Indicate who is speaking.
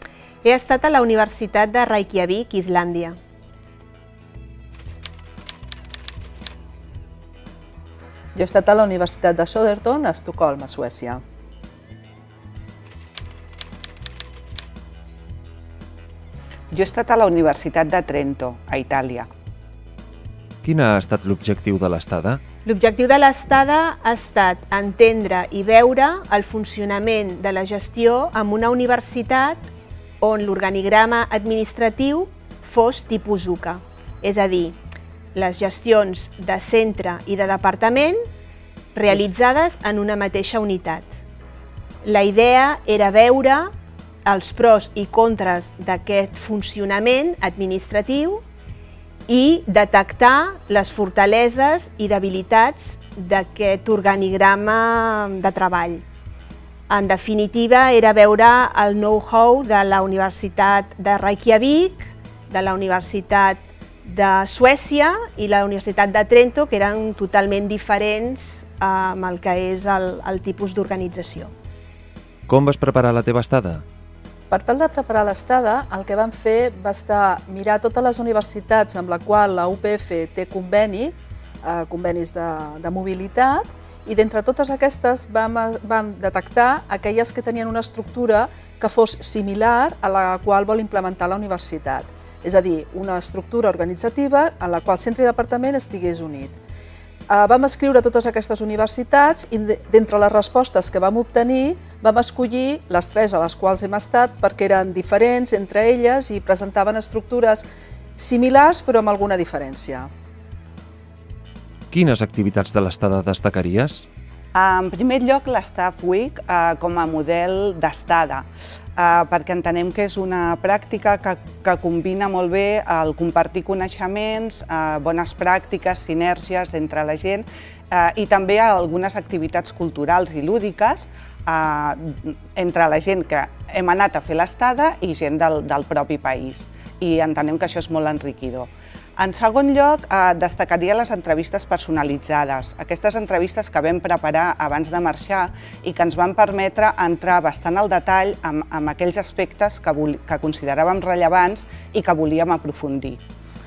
Speaker 1: He estat a la Universitat de Reykjavik, Islàndia.
Speaker 2: Jo he estat a la Universitat de Soderton, a Estocolm, a Suècia.
Speaker 3: Jo he estat a la Universitat de Trento, a Itàlia.
Speaker 4: Quin ha estat l'objectiu de l'estada?
Speaker 1: L'objectiu de l'estada ha estat entendre i veure el funcionament de la gestió en una universitat on l'organigrama administratiu fos tipus UCA, és a dir, les gestions de centre i de departament realitzades en una mateixa unitat. La idea era veure els pros i contres d'aquest funcionament administratiu i detectar les fortaleses i debilitats d'aquest organigrama de treball. En definitiva, era veure el know-how de la Universitat de Reykjavik, de la Universitat de Suècia i la Universitat de Trento, que eren totalment diferents amb el que és el, el tipus d'organització.
Speaker 4: Com vas preparar la teva estada?
Speaker 2: Per tal de preparar l'estada, el que vam fer va estar mirar totes les universitats amb la qual la UPF té conveni, eh, convenis de, de mobilitat, i d'entre totes aquestes vam, vam detectar aquelles que tenien una estructura que fos similar a la qual vol implementar la universitat. És a dir, una estructura organitzativa en la qual centre i departament estigués unit. Eh, vam escriure totes aquestes universitats i d'entre les respostes que vam obtenir vam escollir les tres a les quals hem estat perquè eren diferents entre elles i presentaven estructures similars però amb alguna diferència.
Speaker 4: Quines activitats de l'estada destacaries?
Speaker 3: En primer lloc, l'Staff Week eh, com a model d'estada, eh, perquè entenem que és una pràctica que, que combina molt bé el compartir coneixements, eh, bones pràctiques, sinergies entre la gent eh, i també algunes activitats culturals i lúdiques eh, entre la gent que hem anat a fer l'estada i gent del, del propi país. I entenem que això és molt enriquidor. En segon lloc, eh, destacaria les entrevistes personalitzades, aquestes entrevistes que vam preparar abans de marxar i que ens van permetre entrar bastant al detall amb, amb aquells aspectes que, que consideràvem rellevants i que volíem aprofundir.